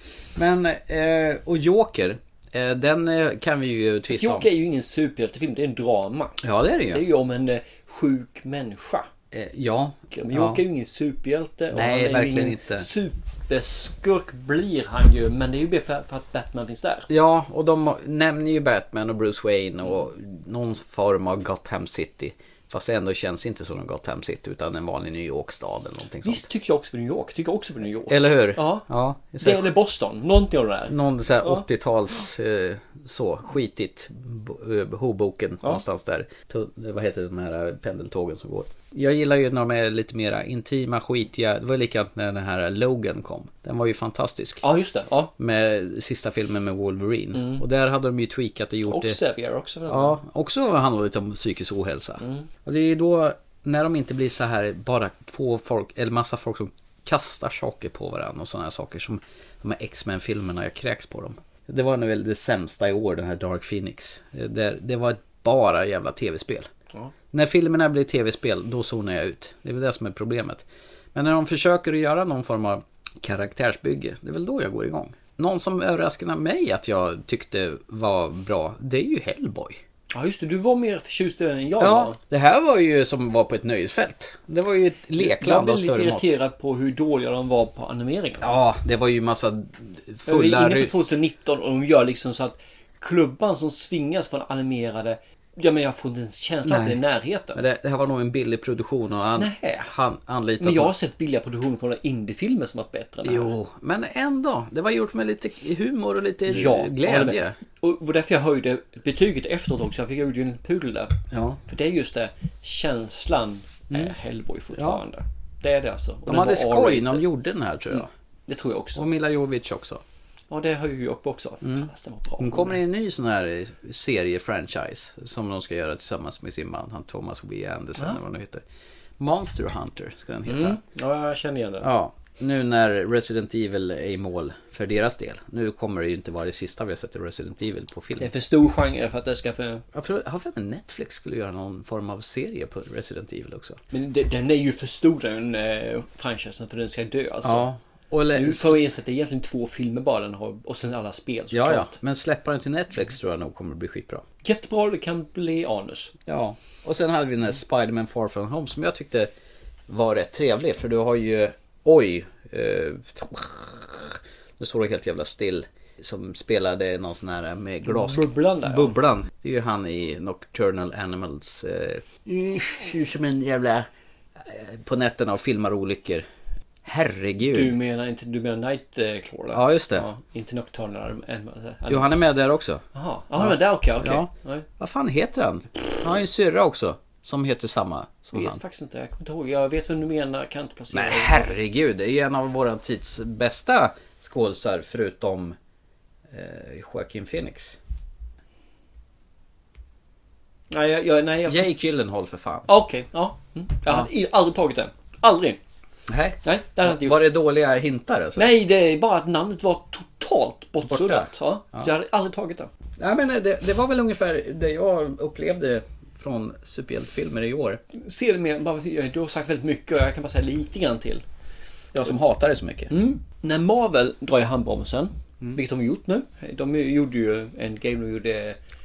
Men, eh, och Joker Eh, Den eh, kan vi ju tvista om. Sjoka Alltså, är ju ingen superhjältefilm, det är en drama. Ja, det är det ju. Eh, Det är ju om en eh, sjuk människa. Ja. Men ja. Jocke är ju ingen superhjälte. och Nej, han är ju verkligen ingen inte. Superskurk blir han ju, men det är ju bara för för att Batman finns där. Ja, och de nämner ju Batman och Bruce Wayne och någon form av Gotham City. Fast det ändå känns inte som en Gotham City utan en vanlig New York-stad eller någonting sånt. Visst tycker jag också för New York. Tycker också för New York. Liksom. Eller hur? Ja. ja Det eller Boston. Någonting av det där. Någon så här Ja. 80-tals eh, så skitigt bo- eh, Hoboken någonstans där. Tu- Vad heter de här eh, pendeltågen som går? Jag gillar ju när de är lite mera intima, skitiga. Det var likadant när den här Logan kom. Den var ju fantastisk. Ja, just det. Ja. Med sista filmen med Wolverine. Mm. Och där hade de ju tweakat och gjort Och det. Xavier också. väl? Ja, också handlar lite om psykisk ohälsa. Och det är ju då när de inte blir så här bara få folk, eller massa folk som kastar saker på varandra och sådana här saker som de här X-Men-filmerna, jag kräks på dem. Det var nog väl det sämsta i år, den här Dark Phoenix. Det, det var bara jävla tv-spel. Ja. När filmerna blir tv-spel, då zonar jag ut. Det är väl det som är problemet. Men när de försöker att göra någon form av karaktärsbygge, det är väl då jag går igång. Någon som överraskade mig att jag tyckte var bra, det är ju Hellboy. Ja, just det. Du var mer förtjust i den än jag Ja, var. det här var ju som var på ett nöjesfält. Det var ju ett Jag lekland blev av lite större mått. irriterad på hur dåliga de var på animeringen. Ja, det var ju massa Vi är fulla inne ru- på 2019 och de gör liksom så att klubban som svingas från animerade, ja men jag får inte ens känslan att det är Nej. närheten. Men det, det här var nog en billig produktion och an, Nej. han anlitat... Men jag har sett billiga produktioner från indiefilmer som varit bättre än det här. Jo, men ändå. Det var gjort med lite humor och lite Ja, jag håller med. glädje. Och det var därför jag höjde betyget efteråt också. Jag fick ju en pudel där. Ja. Mm. För det är just det, känslan är Hellboy fortfarande. Det är det alltså. Och De den hade var skoj R-rated. när de gjorde Mm. den här tror jag. Det tror jag också. Och Mila Jovovich också. Ja, det höjer ju upp också. Mm. Fasen vad bra. Hon kommer i en ny sån här eh, serie-franchise som de ska göra tillsammans med sin man, han Thomas W. Anderson Ja. eller vad han heter. Monster Hunter ska den heta. Mm. Ja, jag känner igen det. Ja, nu när Resident Evil är i mål för deras del. Nu kommer det ju inte vara det sista vi har sett i Resident Evil på film. Det är för stor genre för att det ska för... Jag tror, jag har för mig Netflix skulle göra någon form av serie på Resident Evil också. Men de- den är ju för stor den eh, franchisen för den ska dö alltså. Ja. Och lä- nu får vi ersätta det är egentligen två filmer bara den har och sen alla spel Ja, såklart. ja, men släppa den till Netflix tror jag nog kommer bli skitbra. Jättebra det kan bli anus. Ja, och sen hade vi den här Spider-Man Far From Home som jag tyckte var rätt trevlig för du har ju, oj, eh, nu står det helt jävla still, som spelade någon sån här med glas... Bubblan där, ja. Bubblan. Det är ju han i Nocturnal Animals. Eh, Mm, ser ut som en jävla... eh, På nätterna och filmar olyckor. Herregud. Du menar inte, du menar eh, Nightcrawler? Ja, just det. inte Nocturnal Animal. Jo, han är med där också. Jaha, ja, han är där okej, okej. Ja. Nej. Vad fan heter han? Han har ju en syrra också. Som heter samma som Jag han. vet faktiskt inte, jag kommer inte ihåg. Jag vet vem du menar, kan inte placera. Men herregud, det är ju en av våra tids bästa skådisar förutom eh, Joaquin Phoenix. Nej, jag, jag, nej, jag... Jake Gyllenhaal för fan. Okej, ja. Mm. Jag hade i- aldrig tagit det. Aldrig. Nej, Nej, det hade jag inte gjort. Var det dåliga hintar alltså? Nej, det är bara att namnet var totalt bortsuddat. Ja. Ja. Så jag hade aldrig tagit det. Nej men eh, det, det var väl ungefär det jag upplevde från superhjältefilmer i år. Ser det mer, bara, du har sagt väldigt mycket och jag kan bara säga lite grann till. Jag som hatar det så mycket. Mm. När Marvel drar i handbromsen, vilket de har gjort nu. De gjorde ju en game, de gjorde